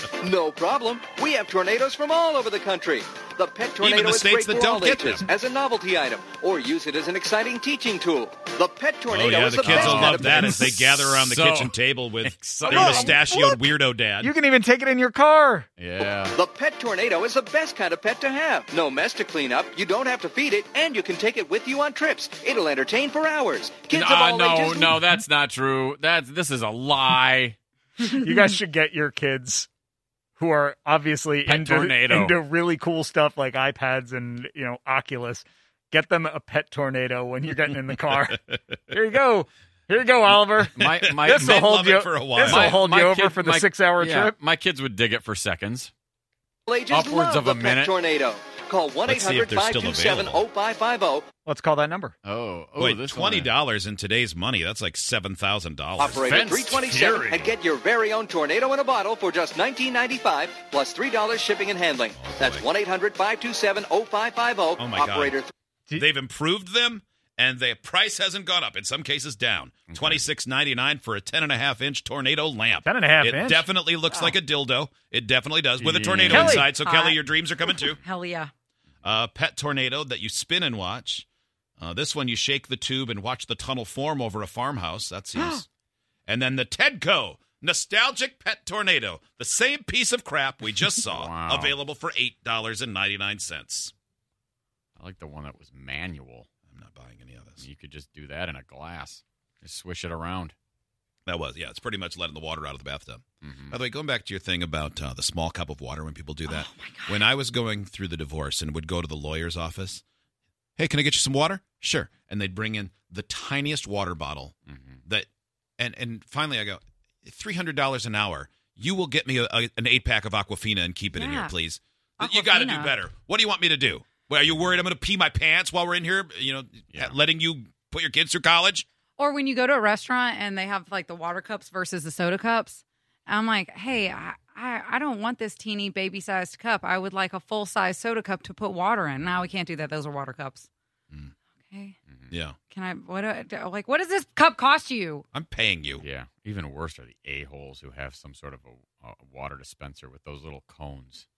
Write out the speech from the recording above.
No problem. We have tornadoes from all over the country. The pet tornado the is states great that for don't all get ages them. as a novelty item, or use it as an exciting teaching tool. The pet Oh tornado yeah, is the kids best will kind love of that pet- as they gather around the So kitchen table with excited. their Look, mustachioed weirdo dad. you can even take it in your car. Yeah. The pet tornado is the best kind of pet to have. No mess to clean up. You don't have to feed it, and you can take it with you on trips. It'll entertain for hours. Kids uh, of Ah, all no, ages. no, that's not true. That's this is a lie. You guys should get your kids who are obviously Pet into tornado. into really cool stuff like iPads and you know Oculus. Get them a pet tornado when you're getting in the car. Here you go. Here you go, Oliver. My my This will they'd hold love you it for a while. This will My- hold you over kid- for the my- six-hour yeah, trip. My kids would dig it for seconds. All ages Upwards love of the a pet minute. tornado. Call Let's see if they're still 1-800-527-0550. Let's call that number. Oh, oh Wait, this twenty one- dollars in today's money—that's like seven thousand dollars. Operator Fenced 327 fury. and get your very own tornado in a bottle for just $19.95 plus $3 shipping and handling. That's 1-800-527-0550. Oh, my God. Operator They've improved them, and the price hasn't gone up. In some cases, down twenty six ninety nine for a ten and a half inch tornado lamp. 10.5 It inch? definitely looks like a dildo. It definitely does with a Yeah. tornado Kelly. inside. So Kelly, Hot. your dreams are coming true. Hell yeah. A pet tornado that you spin and watch. Uh, this one you shake the tube and watch the tunnel form over a farmhouse. That seems. and then the Tedco nostalgic pet tornado, the same piece of crap we just saw, Wow. available for eight dollars and ninety nine cents. I like the one that was manual. I'm not buying any of this. You could just do that in a glass. Just swish it around. That was yeah. It's pretty much letting the water out of the bathtub. Mhm. Mm-hmm. By the way, going back to your thing about uh, the small cup of water when people do that. Oh When I was going through the divorce and would go to the lawyer's office, hey, can I get you some water? Sure. And they'd bring in the tiniest water bottle Mm-hmm. Mhm. that, and and finally I go, three hundred dollars an hour. You will get me a, a- an eight pack of Aquafina and keep it in here, Yeah. please. You got to do Aquafina. better. What do you want me to do? Well, are you worried I'm going to pee my pants while we're in here? You know, Yeah. letting you put your kids through college. Or when you go to a restaurant and they have like the water cups versus the soda cups, I'm like, hey, I, I, I don't want this teeny baby sized cup. I would like a full size soda cup to put water in. Now we can't do that. Those are water cups. Mm. Okay. Yeah, Can I, what, do- do- like, what does this cup cost you? I'm paying you. Yeah. Even worse are the a-holes who have some sort of a, a water dispenser with those little cones.